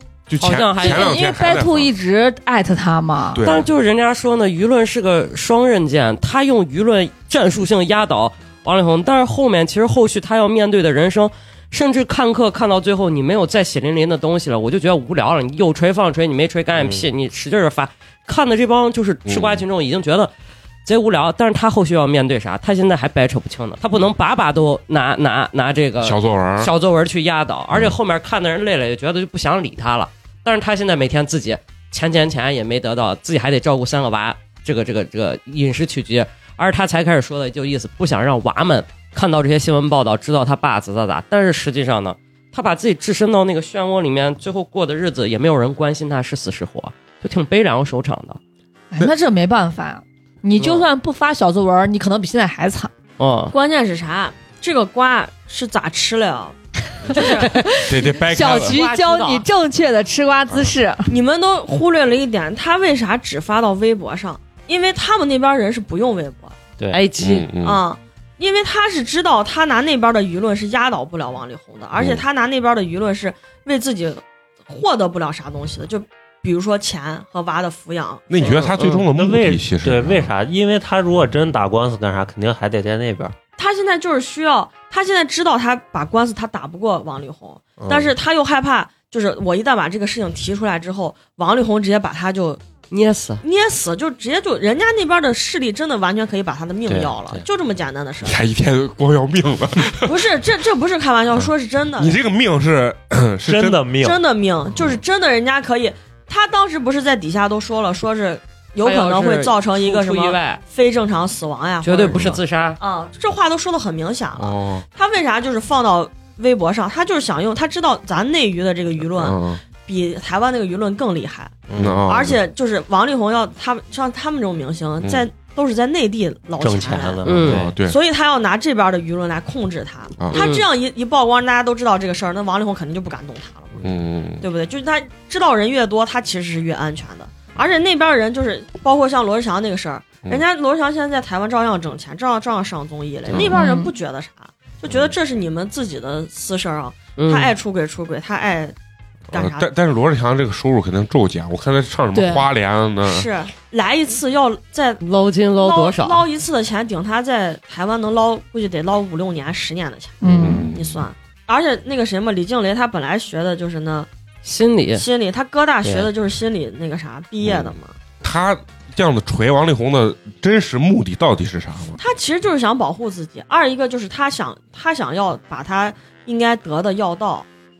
就前好像还前两因为天还在 Bad 发 Two 一直艾特他嘛，对，但是就是人家说呢，舆论是个双刃剑，他用舆论战术性压倒王力宏，但是后面其实后续他要面对的人生，甚至看客看到最后，你没有再血淋淋的东西了，我就觉得无聊了。你有锤放锤，你没锤干眼屁，你使劲的发，看的这帮就是吃瓜群众已经觉得。贼无聊，但是他后续要面对啥？他现在还掰扯不清呢，他不能把把都拿拿拿这个小作文儿，小作文去压倒，而且后面看的人累了，也觉得就不想理他了。但是他现在每天自己钱钱钱也没得到，自己还得照顾三个娃，这个这个这个饮食起居。而他才开始说的就意思不想让娃们看到这些新闻报道，知道他爸咋咋咋。但是实际上呢，他把自己置身到那个漩涡里面，最后过的日子也没有人关心他是死是活，就挺悲凉收场的。哎那这没办法。你就算不发小作文儿，你可能比现在还惨。嗯，关键是啥？这个瓜是咋吃了呀？得得掰开小了。菊教你正确的吃瓜姿势，你们都忽略了一点，他为啥只发到微博上？因为他们那边人是不用微博对埃及，嗯嗯啊、因为他是知道他拿那边的舆论是压倒不了王力宏的，而且他拿那边的舆论是为自己获得不了啥东西的，就比如说钱和娃的抚养。那你觉得他最终的嗯那目为的其实对为啥？因为他如果真打官司干啥，肯定还得在那边。他现在就是需要，他现在知道他把官司他打不过王力宏，嗯但是他又害怕，就是我一旦把这个事情提出来之后，王力宏直接把他就捏死。捏死，就直接就人家那边的势力真的完全可以把他的命对要了对，就这么简单的事儿。 他一天光要命了，不是，这这不是开玩笑，说是真 的你，这个命 是是真的命，真的命就是真的，人家可以。他当时不是在底下都说了，说是有可能会造成一个什出意么外，非正常死亡呀，绝对或者不是什么自杀。啊，这话都说的很明显了。哦，他为啥就是放到微博上？他就是想用，他知道咱内娱的这个舆论嗯，比台湾那个舆论更厉害，嗯哦而且就是王力宏要他们像他们这种明星在都是在内地捞挣钱钱来的，嗯哦对，所以他要拿这边的舆论来控制他。啊他这样一一曝光，大家都知道这个事儿，那王力宏肯定就不敢动他了嘛，嗯，对不对？就是他知道人越多，他其实是越安全的。而且那边人就是，包括像罗志祥那个事儿，嗯人家罗志祥现在在台湾照样挣钱，照样照样上综艺了。嗯那边人不觉得啥，就觉得这是你们自己的私事儿啊。嗯他爱出轨出轨，他爱干呃啥？但但是罗志祥这个收入肯定骤减，我看他上什对么花莲啊呢？是来一次要再捞金捞多少？捞一次的钱，顶他在台湾能捞，估计得捞五六年、十年的钱，嗯，你算。而且那个谁嘛，李静蕾她本来学的就是那心理心理，她哥大学的就是心理那个啥毕业的嘛。他这样子锤王力宏的真实目的到底是啥嗯吗？她其实就是想保护自己，二一个就是她想她想要把她应该得的要到。